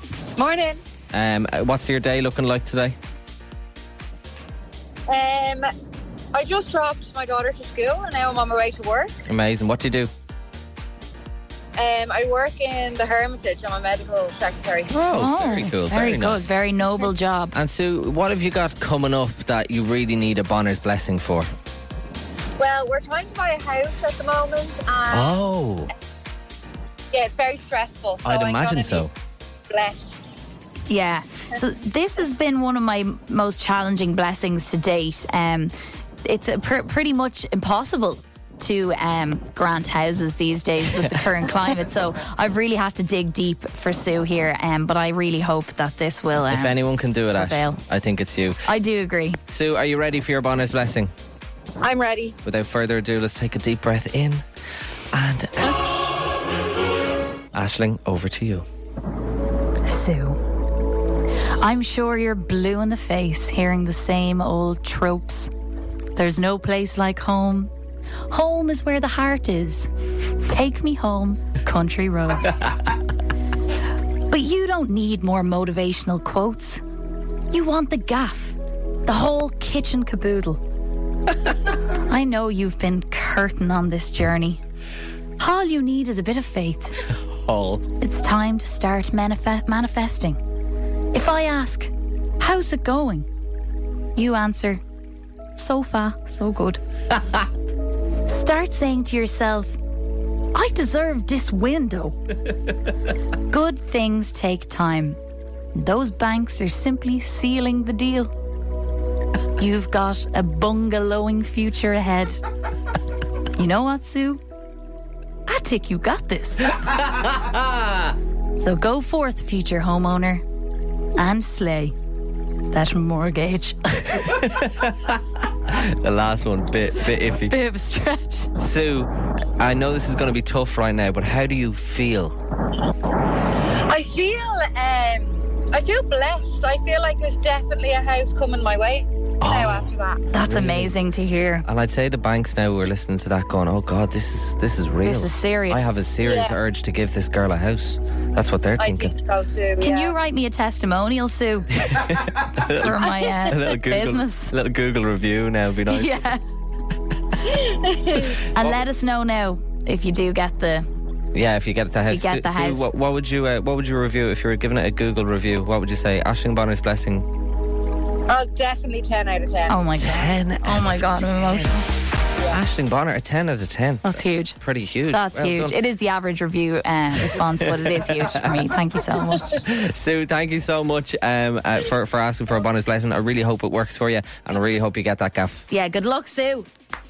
Morning. Um, uh, what's your day looking like today? Um, I just dropped my daughter to school and now I'm on my way to work. Amazing. What do you do? Um, I work in the Hermitage. I'm a medical secretary. Oh, Oh, very cool. Very, Very, good. nice. Very noble job. And Sue, what have you got coming up that you really need a Bonner's blessing for? Well, we're trying to buy a house at the moment. And Oh, Yeah, it's very stressful. So I'd I'm imagine gonna so. Be blessed. Yeah. So this has been one of my most challenging blessings to date. Um, it's a pr- pretty much impossible to um, grant houses these days with the current climate. So I've really had to dig deep for Sue here. Um, but I really hope that this will. Um, If anyone can do it, Ash, prevail. I think it's you. I do agree. Sue, are you ready for your Bonner's blessing? I'm ready. Without further ado, let's take a deep breath in and out. Ashling, over to you. Sue. I'm sure you're blue in the face hearing the same old tropes. There's no place like home. Home is where the heart is. Take me home, country roads. but you don't need more motivational quotes. You want the gaff, the whole kitchen caboodle. I know you've been curtain on this journey. All you need is a bit of faith. All. It's time to start manife- manifesting. If I ask, how's it going? You answer, so far, so good. start saying to yourself, I deserve this window. good things take time. Those banks are simply sealing the deal. You've got a bungalowing future ahead. You know what, Sue? I think you got this. So go forth, future homeowner, and slay that mortgage. The last one, bit bit iffy. Bit of a stretch. Sue, I know this is going to be tough right now, but how do you feel? I feel um, I feel blessed. I feel like there's definitely a house coming my way now Oh. after that. That's amazing to hear. And I'd say the banks now who are listening to that going, oh God, this is this is real. is serious. I have a serious Yeah. urge to give this girl a house. That's what they're I thinking. think so too. Can yeah. you write me a testimonial, Sue, for my A uh, little Google, business? little Google review now would be nice. Yeah. and let us know now if you do get the. Yeah, if you get the house. get the Sue, house. what, what would you uh, what would you review if you were giving it a Google review? What would you say? Ashing Bonner's blessing. Oh, definitely ten out of ten. Oh my god. Ten. Oh my god, I'm emotional. Ashling Bonner, a ten out of ten. That's huge. Pretty huge. That's Well huge. done. It is the average review uh, response, but it is huge for me. Thank you so much. Sue, thank you so much um, uh, for, for asking for a bonus blessing. I really hope it works for you, and I really hope you get that gaff. Yeah, good luck, Sue.